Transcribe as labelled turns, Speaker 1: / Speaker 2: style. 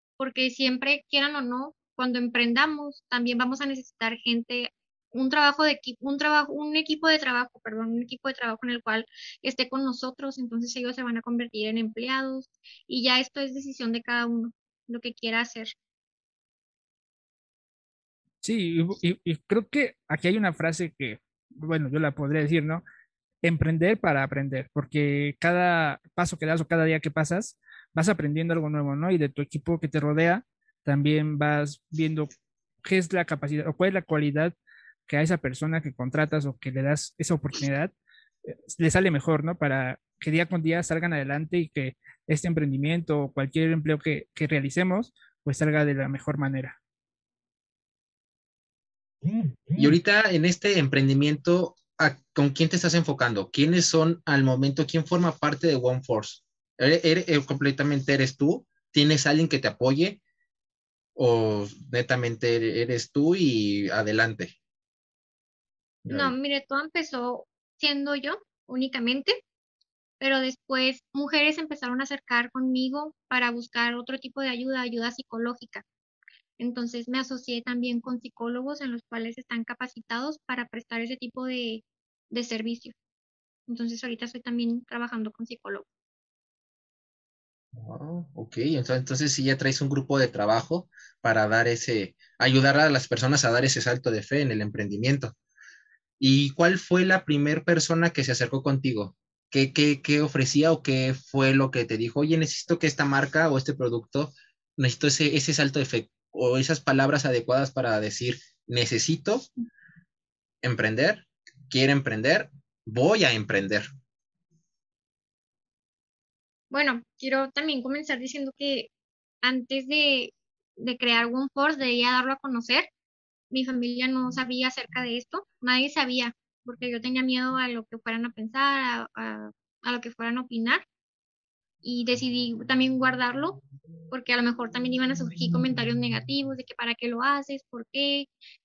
Speaker 1: porque siempre, quieran o no, cuando emprendamos, también vamos a necesitar gente, un trabajo de equipo, un trabajo, un equipo de trabajo, perdón, un equipo de trabajo en el cual esté con nosotros, entonces ellos se van a convertir en empleados y ya esto es decisión de cada uno, lo que quiera hacer.
Speaker 2: Sí, y, creo que aquí hay una frase que, bueno, yo la podría decir, ¿no? Emprender para aprender, porque cada paso que das o cada día que pasas, vas aprendiendo algo nuevo, ¿no? Y de tu equipo que te rodea, también vas viendo qué es la capacidad o cuál es la cualidad que a esa persona que contratas o que le das esa oportunidad eh, le sale mejor, ¿no? Para que día con día salgan adelante y que este emprendimiento o cualquier empleo que, que realicemos, pues salga de la mejor manera.
Speaker 3: Y ahorita en este emprendimiento, ¿con quién te estás enfocando? ¿Quiénes son al momento? ¿Quién forma parte de OneForce? ¿Eres, eh, completamente eres tú? ¿Tienes alguien que te apoye? ¿O netamente eres tú y adelante?
Speaker 1: No, mire, todo empezó siendo yo únicamente, pero después mujeres empezaron a acercar conmigo para buscar otro tipo de ayuda, ayuda psicológica. Entonces me asocié también con psicólogos en los cuales están capacitados para prestar ese tipo de, de servicios. Entonces ahorita estoy también trabajando con psicólogos.
Speaker 3: ok, entonces, sí ya traes un grupo de trabajo para dar ese, ayudar a las personas a dar ese salto de fe en el emprendimiento. ¿Y cuál fue la primera persona que se acercó contigo? ¿Qué, qué, qué ofrecía o qué fue lo que te dijo? Oye, necesito que esta marca o este producto, necesito ese, ese salto de fe o esas palabras adecuadas para decir, necesito emprender, quiero emprender, voy a emprender.
Speaker 1: Bueno, quiero también comenzar diciendo que antes de, de crear OneForce, debía darlo a conocer. Mi familia no sabía acerca de esto, nadie sabía, porque yo tenía miedo a lo que fueran a pensar, a, a lo que fueran a opinar y decidí también guardarlo porque a lo mejor también iban a surgir comentarios negativos de que para qué lo haces, por qué,